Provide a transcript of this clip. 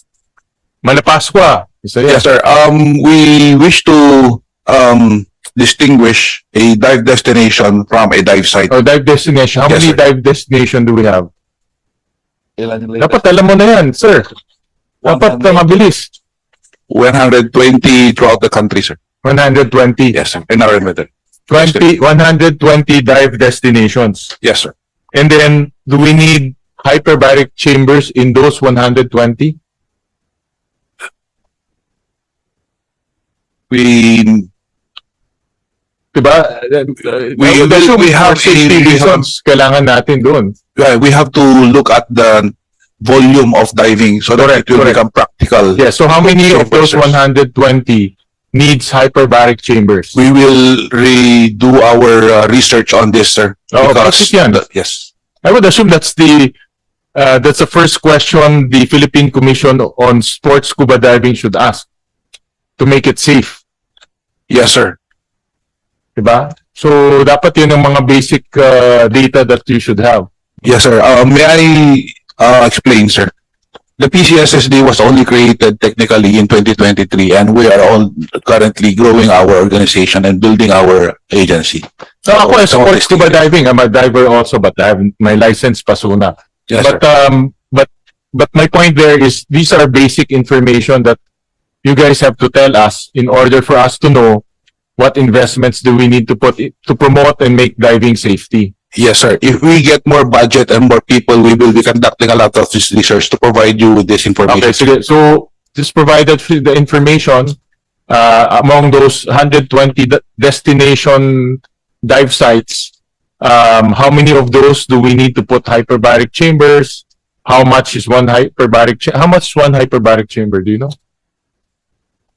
Malapascua, isa yan. Yes, sir. Um, we wish to, um, distinguish a dive destination from a dive site. Or dive destination. How Yes, many sir. dive destination do we have? Ilan yung Dapat alam mo na yan, sir. Dapat uh, mabilis. 120 throughout the country, sir. 120. Yes, sir. In our method. 20, 120 dive destinations. Yes, sir. And then, do we need hyperbaric chambers in those 120? We, Diba? We- assume we have for safety a- we have- reasons, kailangan natin doon. uh, we have to look at the volume of diving so that Correct, it will correct. become practical. Yeah, so how many of those 120 needs hyperbaric chambers? We will redo our uh, research on this, sir. Oh, because bakit yan? the- Yes. I would assume that's the, uh, that's the first question the Philippine Commission on Sports Scuba Diving should ask to make it safe. Yes, sir. Diba? So, dapat yun ang mga basic uh, data that you should have. Yes, sir. Uh, may I uh, explain, sir? The PCSSD was only created technically in 2023 and we are all currently growing our organization and building our agency. So, ako as this- scuba diving, I'm a diver also, but I have my license pa suna. Yes, sir. But, um, but, but my point there is, these are basic information that you guys have to tell us in order for us to know what investments do we need to put to promote and make diving safety. Yes, sir. If we get more budget and more people, we will be conducting a lot of this research to provide you with this Okay, information. sige. So, just provided the information, uh, among those 120 de- destination dive sites, um, how many of those do we need to put hyperbaric chambers? How much is one hyperbaric, cha- how much is one hyperbaric chamber, do you know?